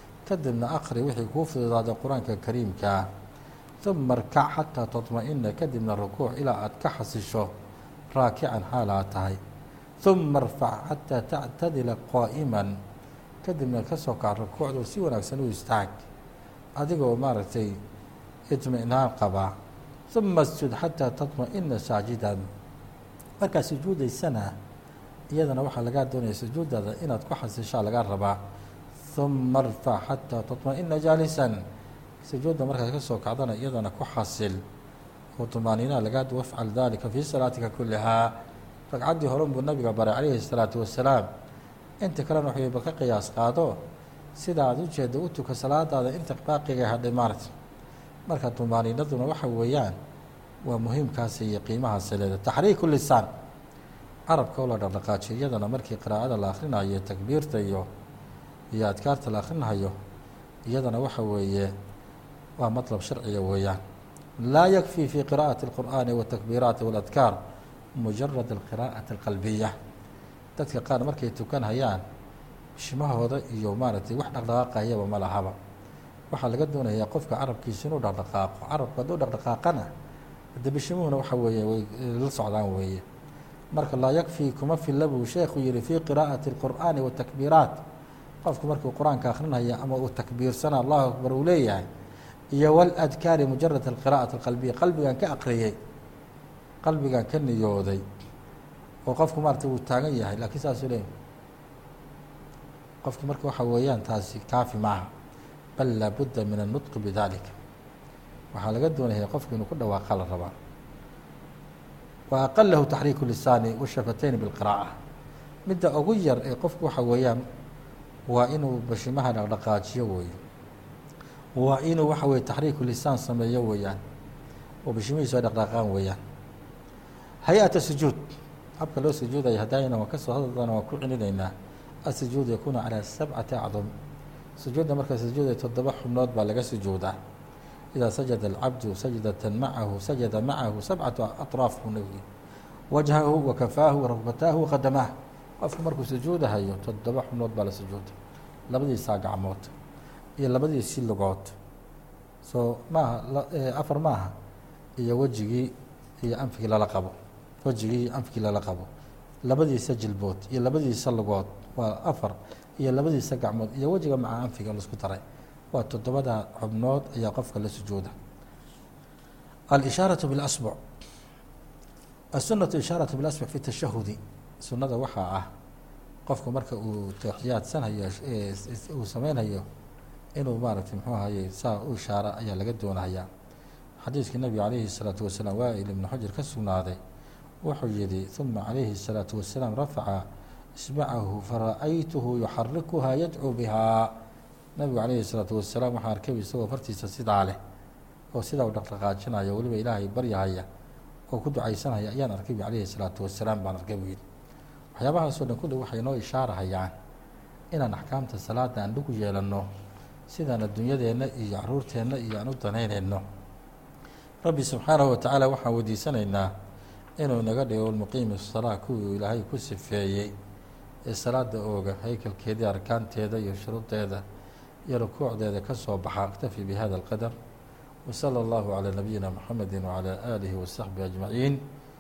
kadibna akri wixii kuu fududaada qur'aanka kariimkaa uma arkac xataa tطmaئina kadibna rukuuc ilaa aad ka xasisho. Raakican xaal aad tahay. Uma اrfac xataa tactadila qaa'ima kadibna ka soo kac rukuucdu si wanaagsan u istaag adigoo maaragtay itminaan qaba uma sjud xataa taطmaئina saajidan. Markaa sujuudaysana iyadana waxaa lagaa doonaya sujuudada inaad ku xasishaa lagaa rabaa. Uma اrfac xataa taطmaئina jaalisan. Sujuudda markaad ka soo kacdana iyadana ku xasil. Oo طumaaniinaa lagaad wafcal dalika fii salaatika kulihaa ragcaddii horan buu nabiga baray calayhi الsalaaةu wasalaam inta kalena waxayba ka qiyaas qaado. Sida aad ujeedda u tuka salaadaada inta baaqiga hadhay maarta marka tumaaniinaduna waxa weeyaan waa muhiimkaasi iyo qiimahaasi leeda taxriiku lisaan. Carabka oo la dhaqdhaqaajiyo iyadana markii qiraa'ada la akhrinayo takbiirta iyo iyo adkaarta la akhrinayo iyadana waxa weeye waa maطlab sharciga weeyaan. Laa yakfii fi qira'ati اlqur'aani watakbiiraati waladkaar mujarad alqiraa'ati alqalbiya dadka qaar markay tukanhayaan shimahooda iyo maaragtay wax dhaqdhaqaaqayaba ma lahaba. Waxaa laga doonayaa qofka carabkiisa inuu dhaqdhaqaaqo carabku hadduu dhaqdhaqaaqana de bishimuhuna waxa weeye way la socdaan weeye. Marka laa yakfii kuma filla buu sheekhu yihi fii qiraa'ati اlqur'aani watakbiiraat qofku markuu qur'aanka akrinaya ama uu takbiirsana allahu akbar uu leeyahay iyo waladkaari mujarad alqira'ati alqalbiya qalbigan ka aqriyey qalbigan ka niyooday oo qofku maarata wuu taagan yahay laakiin saasuu leeyahy qofki marka waxa weeyaan taasi kaafi maaha. Bal laabudda min annutqi bidalika waxaa laga doonaya qofku inuu ku dhawaaqa la rabaa. Wa aqalahu taxriiku lisaani washafatayni bilqiraa'a. Midda ugu yar ee qofku waxa weeyaan waa inuu bashimaha dhaqdhaqaajiyo weeye waa inuu waxa weye taxriiku lisaan sameeyo weeyaan. Oo bashimihiisu ay dhaqdhaqaan weeyaan. Hay'ata sujuud habka loo sujuudaya hadayna waa ka soo hadaldana waan ku celinaynaa. Asujuud yakuunu calaa sabcati acdum sujuudda marka sujuuda toddoba xubnood baa laga sujuudaa. Idaa sajada alcabdu sajdatan macahu sajada macahu sabcatu aطraaf buu nabigu wajhahu wa kafaahu rakbataahu waqadamaah qofku markuu sujuudahayo toddoba xubnood baa la sujuuda labadiisaa gacmood iyo labadiisii lugood. Soo maaha afar maaha iyo wejigii iyo anfigii lala qabo rajigii anfkii lala qabo. Labadiisa jilbood iyo labadiisa lugood waa afar iyo labadiisa gacmood iyo wejiga macaa anfiga la isku daray waa toddobada xubnood ayaa qofka la sujuuda. Alishaaraةu biاlasbuc aلsunatu ishaaraةu bilasbuc fi tashahudi sunada waxaa ah qofku marka uu tooxiyaadsanhayo uu sameynhayo inuu maaragtay mxuu ahaye saa u ishaara ayaa laga doonahayaa xadiiskii nabiga calayhi الsalaatu wasalaam waail ibnu xajar ka sugnaaday wuxuu yidhi uma calayhi الsalaaةu wasalaam rafaca isbacahu fara'aytuhu yuxarikuhaa yadcuu bihaa. Nabigu calayhi الsalaatu wasalaam waxaa arkay isagoo fartiisa sidaa leh oo sidaa u dhaqdhaqaajinaya weliba ilaahay baryahaya oo ku ducaysanaya ayaan arkay bu calayhi الsalaatu wasalaam baan arkay buu yidhi. Waxyaabahaasoo dhan kulli waxay noo ishaarahayaan inaan axkaamta salaada aan dhigu yeelanno sidaan adduunyadeenna iyo caruurteenna iyo aan u danaynayno. Rabbi subxaanahu wa tacaala waxaan weydiisanaynaa inuu naga dhigo muqiimi salaa kuwii ilaahay ku sifeeyey ee salaada ooga haykalkeedii arkaanteeda iyo shuruudeeda iyo rukuucdeeda ka soo baxa aktafi bihada alqadar. Wsala allahu calaa nabiyina muxamedi wacalaa aalihi wasaxbihi ajmaciin.